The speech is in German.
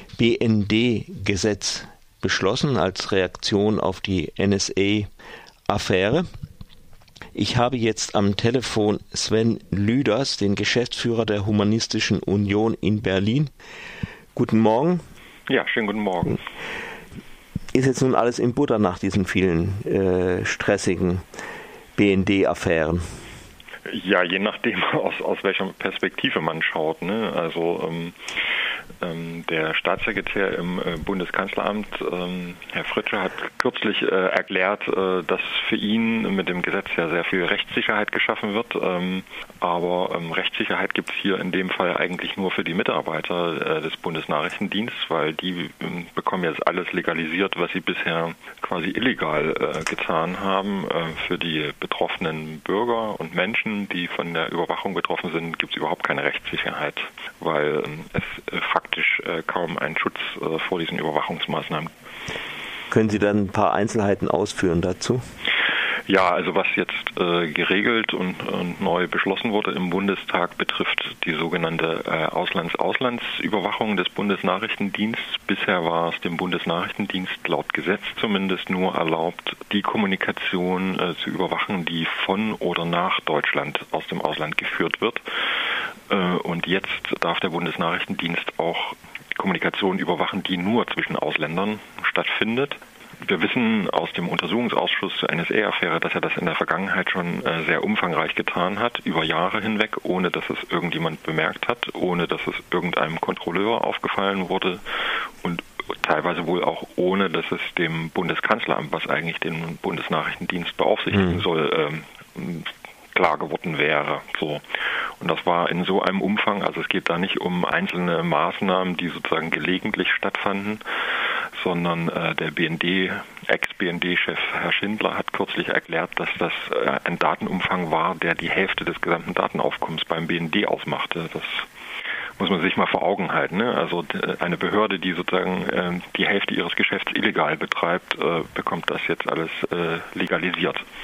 BND-Gesetz beschlossen als Reaktion auf die NSA-Affäre. Ich habe jetzt am Telefon Sven Lüders, den Geschäftsführer der Humanistischen Union in Berlin. Guten Morgen. Ja, schönen guten Morgen. Ist jetzt nun alles in Butter nach diesen vielen äh, stressigen BND-Affären? Ja, je nachdem, aus, aus welcher Perspektive man schaut. Ne? Also ähm, ähm, der Staatssekretär im äh, Bundeskanzleramt, ähm, Herr Fritsche, hat kürzlich äh, erklärt, äh, dass für ihn mit dem Gesetz ja sehr viel Rechtssicherheit geschaffen wird. Ähm, aber ähm, Rechtssicherheit gibt es hier in dem Fall eigentlich nur für die Mitarbeiter äh, des Bundesnachrichtendienstes, weil die ähm, bekommen jetzt alles legalisiert, was sie bisher quasi illegal äh, getan haben. Äh, für die betroffenen Bürger und Menschen, die von der Überwachung betroffen sind, gibt es überhaupt keine Rechtssicherheit, weil ähm, es faktisch kaum einen Schutz vor diesen Überwachungsmaßnahmen. Können Sie dann ein paar Einzelheiten ausführen dazu? Ja, also was jetzt äh, geregelt und, und, neu beschlossen wurde im Bundestag, betrifft die sogenannte äh, Auslands-Auslandsüberwachung des Bundesnachrichtendienstes. Bisher war es dem Bundesnachrichtendienst laut Gesetz zumindest nur erlaubt, die Kommunikation äh, zu überwachen, die von oder nach Deutschland aus dem Ausland geführt wird. Äh, und jetzt darf der Bundesnachrichtendienst auch Kommunikation überwachen, die nur zwischen Ausländern stattfindet. Wir wissen aus dem Untersuchungsausschuss zur NSA-Affäre, dass er das in der Vergangenheit schon äh, sehr umfangreich getan hat, über Jahre hinweg, ohne dass es irgendjemand bemerkt hat, ohne dass es irgendeinem Kontrolleur aufgefallen wurde und teilweise wohl auch ohne, dass es dem Bundeskanzleramt, was eigentlich den Bundesnachrichtendienst beaufsichtigen mhm. soll, ähm, klar geworden wäre. So. Und das war in so einem Umfang, also es geht da nicht um einzelne Maßnahmen, die sozusagen gelegentlich stattfanden, sondern äh, der BND, Ex-BND-Chef Herr Schindler hat kürzlich erklärt, dass das äh, ein Datenumfang war, der die Hälfte des gesamten Datenaufkommens beim BND ausmachte. Das muss man sich mal vor Augen halten. Ne? Also eine Behörde, die sozusagen äh, die Hälfte ihres Geschäfts illegal betreibt, äh, bekommt das jetzt alles äh, legalisiert.